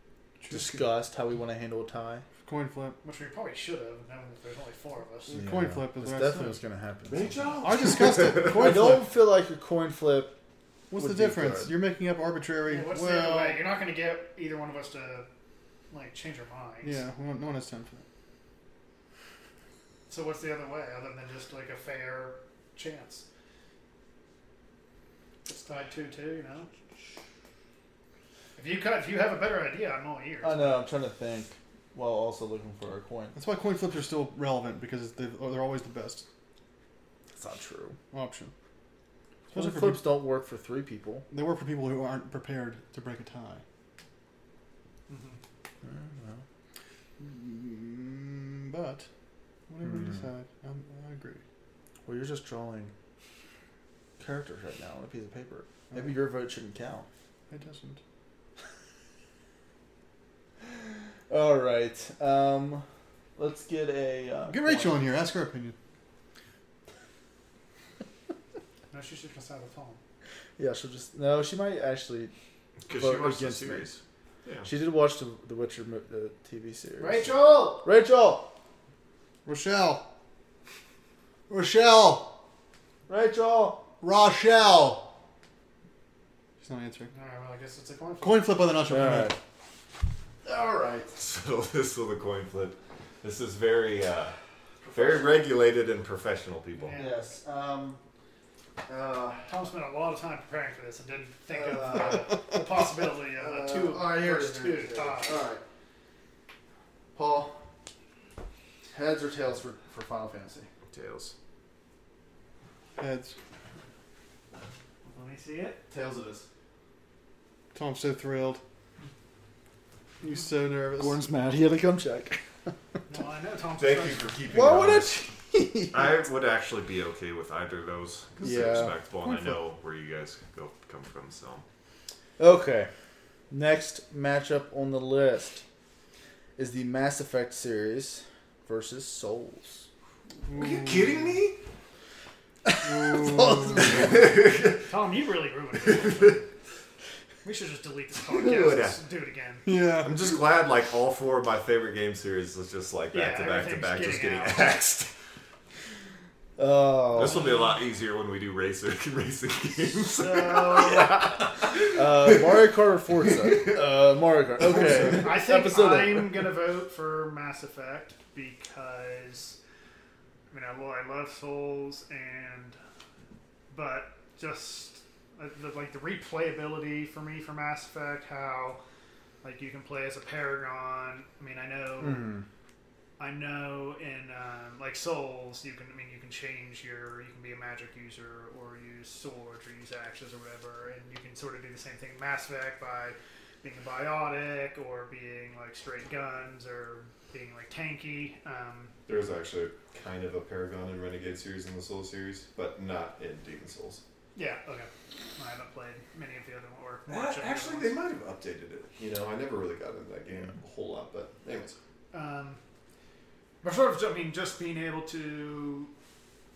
Just discussed how we want to handle a tie. coin flip. Which we probably should have, knowing that there's only four of us. The coin flip is That's what I definitely said. what's going to happen. I discussed it. I Coin flip. don't feel like a coin flip. What's the would be difference? good. You're making up arbitrary. Yeah, what's the well, other way? You're not going to get either one of us to like change our minds. yeah, we don't- no one has time for that. So what's the other way other than just like a fair chance? It's tied two two, you know. If you cut, if you have a better idea, I'm all ears. I know. I'm trying to think while also looking for a coin. That's why coin flips are still relevant because they they're always the best That's not true. option. Especially Coin for flips don't work for three people. They work for people who aren't prepared to break a tie. Mm-hmm. Mm, but whatever you Hmm. decide, I'm, I agree. Well, you're just drawing characters right now on a piece of paper. Maybe Okay. your vote shouldn't count. It doesn't. All right. Um, let's get a. Uh, Get coin. Rachel in here. Ask her opinion. No, she should just have a phone. Yeah, she'll just. No, she might actually. Because she Vote watched the against me. series. Yeah. She did watch the, the Witcher mo- the TV series. Rachel. Rachel. Rochelle. Rochelle. Rachel. Rochelle. She's not answering. All right. Well, I guess it's a coin. flip. Coin flip on the All nacho. right. All right. So this is the coin flip. This is very, uh, very regulated and professional, people. Yeah. Yes. Um. Uh. Tom spent a lot of time preparing for this and didn't think of uh, the possibility of a two uh, all right, here it versus is, two here it is. tie. All right. Paul. Heads or tails for, for Final Fantasy? Tails. Heads. Let me see it. Tails it is. Tom's so thrilled. He's so nervous. mad. He had to come check. No, I know Tom's. Thank you excited. for keeping. Why that would on. it? I would actually be okay with either of those because they're Yeah. respectful, and I Coin flip. know where you guys go come from. So Okay. Next matchup on the list is the Mass Effect series versus Souls. are you kidding me? Tom, you really ruined it. we should just delete this podcast. Dude. Let's do it again. Yeah. I'm just glad like all four of my favorite game series was just like back Yeah, to back to everything's back, just getting getting out. axed. Oh, This will be a lot easier when we do racer racing games. So uh, Mario Kart or Forza? Uh, Mario Kart. Okay. I think Episode eight. I'm gonna vote for Mass Effect because I mean I, lo- I love Souls and but just uh, the, like the replayability for me for Mass Effect how like you can play as a Paragon. I mean I know I know in um, like Souls, you can I mean you can change your you can be a magic user or use swords or use axes or whatever, and you can sort of do the same thing in Mass Effect by being a biotic or being like straight guns or being like tanky. Um, There's actually kind of a Paragon and Renegade series in the Soul series, but not in Demon Souls. yeah, okay. I haven't played many of the other one or watched any of the Uh, Actually, ones. they might have updated it. You know, I never really got into that game a whole lot, but anyways. Um, but sort of, I mean, just being able to,